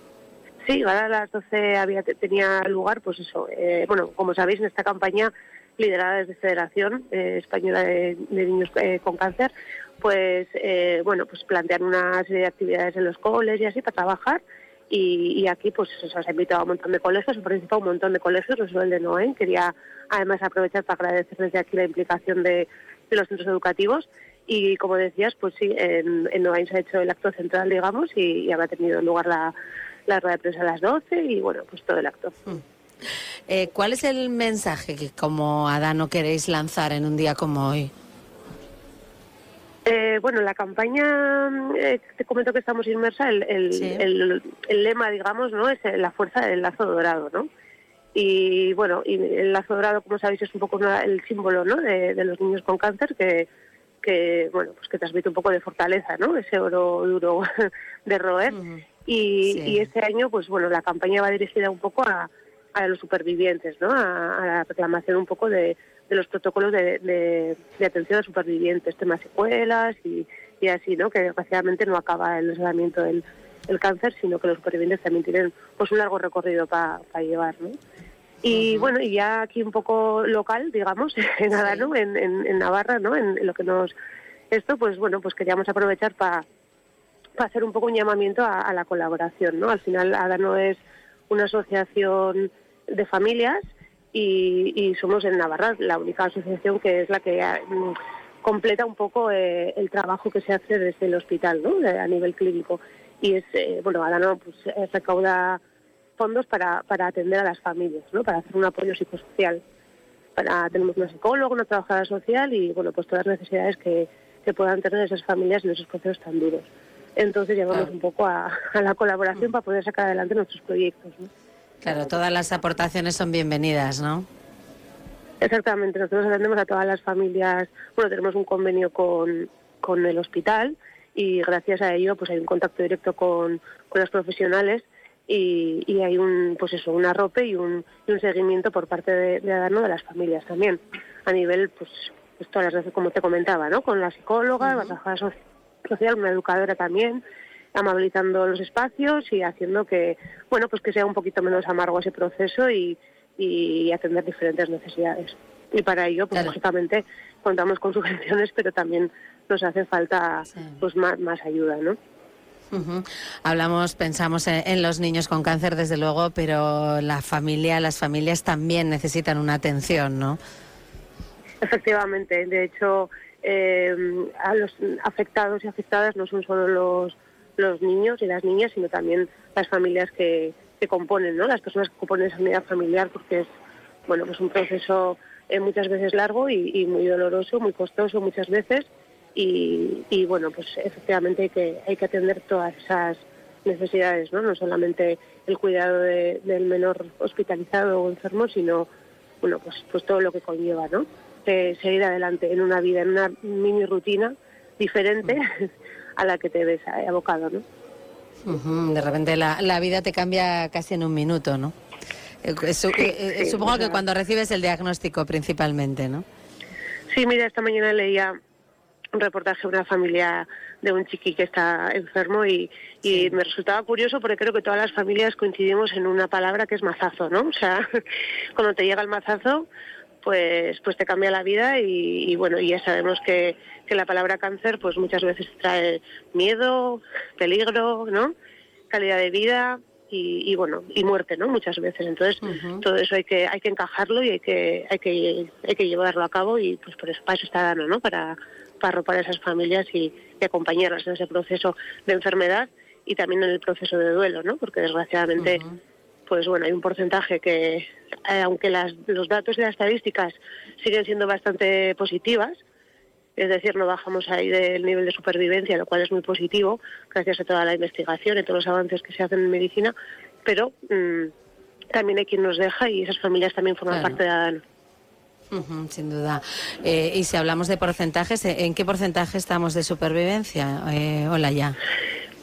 Sí, a las 12 había, tenía lugar, pues eso. Eh, bueno, como sabéis, en esta campaña liderada desde Federación eh, Española de, Niños eh, con Cáncer, pues eh, bueno, pues plantean una serie de actividades en los coles y así para trabajar. Y, aquí pues se ha invitado a un montón de colegios, se ha participado un montón de colegios, no solo el de Noé. Quería además aprovechar para agradecer desde aquí la implicación de, los centros educativos. Y como decías, pues sí, en, en se ha hecho el acto central, digamos, y, habrá tenido lugar la, la rueda de prensa a las 12 y bueno, pues todo el acto. Mm. Eh, ¿Cuál es el mensaje que como Adano queréis lanzar en un día como hoy? Eh, bueno, la campaña, eh, te comento que estamos inmersa, el, el, lema, digamos, no es la fuerza del lazo dorado, ¿no? Y bueno, y el lazo dorado, como sabéis, es un poco el símbolo, ¿no? De, los niños con cáncer que, que, bueno, pues que transmite un poco de fortaleza, ¿no? Ese oro duro de roer. y, y este año, pues bueno, la campaña va dirigida un poco a, a los supervivientes, ¿no? A, la reclamación un poco de, los protocolos de, atención a supervivientes, temas secuelas y, así, ¿no? Que desgraciadamente no acaba el tratamiento del, cáncer, sino que los supervivientes también tienen pues un largo recorrido para llevar, ¿no? Y bueno, y ya aquí un poco local, digamos, en, nada, ¿no? En, Navarra, ¿no? En, lo que nos esto, pues bueno, pues queríamos aprovechar para hacer un poco un llamamiento a, a la colaboración, ¿no? Al final Adano es una asociación de familias y, somos en Navarra la única asociación que es la que mm, completa un poco eh, el trabajo que se hace desde el hospital ¿no? a nivel clínico. Y es, eh, bueno, ahora no, pues eh, recauda fondos para, para atender a las familias, ¿no? para hacer un apoyo psicosocial. Para, tenemos una psicóloga, una trabajadora social y bueno, pues todas las necesidades que, que puedan tener esas familias en esos procesos tan duros. Entonces llamamos un poco a, a la colaboración para poder sacar adelante nuestros proyectos. ¿no? Claro, todas las aportaciones son bienvenidas, ¿no? Exactamente, nosotros atendemos a todas las familias, bueno, tenemos un convenio con, con el hospital y gracias a ello pues hay un contacto directo con, con los profesionales y, y, hay un pues eso un arrope y un, y un seguimiento por parte de, de Adano de las familias también. A nivel pues, pues todas las veces como te comentaba no con la psicóloga la trabajadora social una educadora también amabilizando los espacios y haciendo que, bueno, pues que sea un poquito menos amargo ese proceso y, y atender diferentes necesidades. Y para ello, pues lógicamente contamos con subvenciones, pero también nos hace falta pues más, más ayuda, ¿no? Hablamos, pensamos en, los niños con cáncer, desde luego, pero la familia, las familias también necesitan una atención, ¿no? Efectivamente, de hecho, eh, a los afectados y afectadas no son solo los, los niños y las niñas, sino también las familias que, que componen, ¿no? Las personas que componen esa unidad familiar, porque es, bueno, pues un proceso eh, muchas veces largo y, muy doloroso, muy costoso muchas veces. Y, bueno, pues efectivamente hay que, hay que atender todas esas necesidades, ¿no? No solamente el cuidado del menor hospitalizado o enfermo, sino, bueno, pues, pues todo lo que conlleva, ¿no? seguir adelante en una vida, en una mini rutina diferente mm. a la que te ves abocado, ¿no? De repente la, la vida te cambia casi en un minuto, ¿no? Eh, eh, eh, supongo que cuando recibes el diagnóstico principalmente, ¿no? Sí, mira, esta mañana leía un reportaje de una familia de un chiqui que está enfermo y, me resultaba curioso porque creo que todas las familias coincidimos en una palabra que es mazazo, ¿no? O sea, cuando te llega el mazazo, pues, pues te cambia la vida y, bueno, y ya sabemos que, que la palabra cáncer pues muchas veces trae miedo, peligro, ¿no? Calidad de vida, y, bueno y muerte no muchas veces. Entonces todo eso hay que hay que encajarlo y hay que hay que hay que llevarlo a cabo y pues por eso para eso está dando no para para arropar a esas familias y, acompañarlas en ese proceso de enfermedad y también en el proceso de duelo no porque desgraciadamente pues bueno hay un porcentaje que eh, aunque las, los datos y las estadísticas siguen siendo bastante positivas es decir, no bajamos ahí del nivel de supervivencia, lo cual es muy positivo, gracias a toda la investigación y todos los avances que se hacen en medicina, pero mm, también hay quien nos deja y esas familias también forman parte de ADAN. sin duda. Eh, y si hablamos de porcentajes, ¿en qué porcentaje estamos de supervivencia? Eh, hola ya.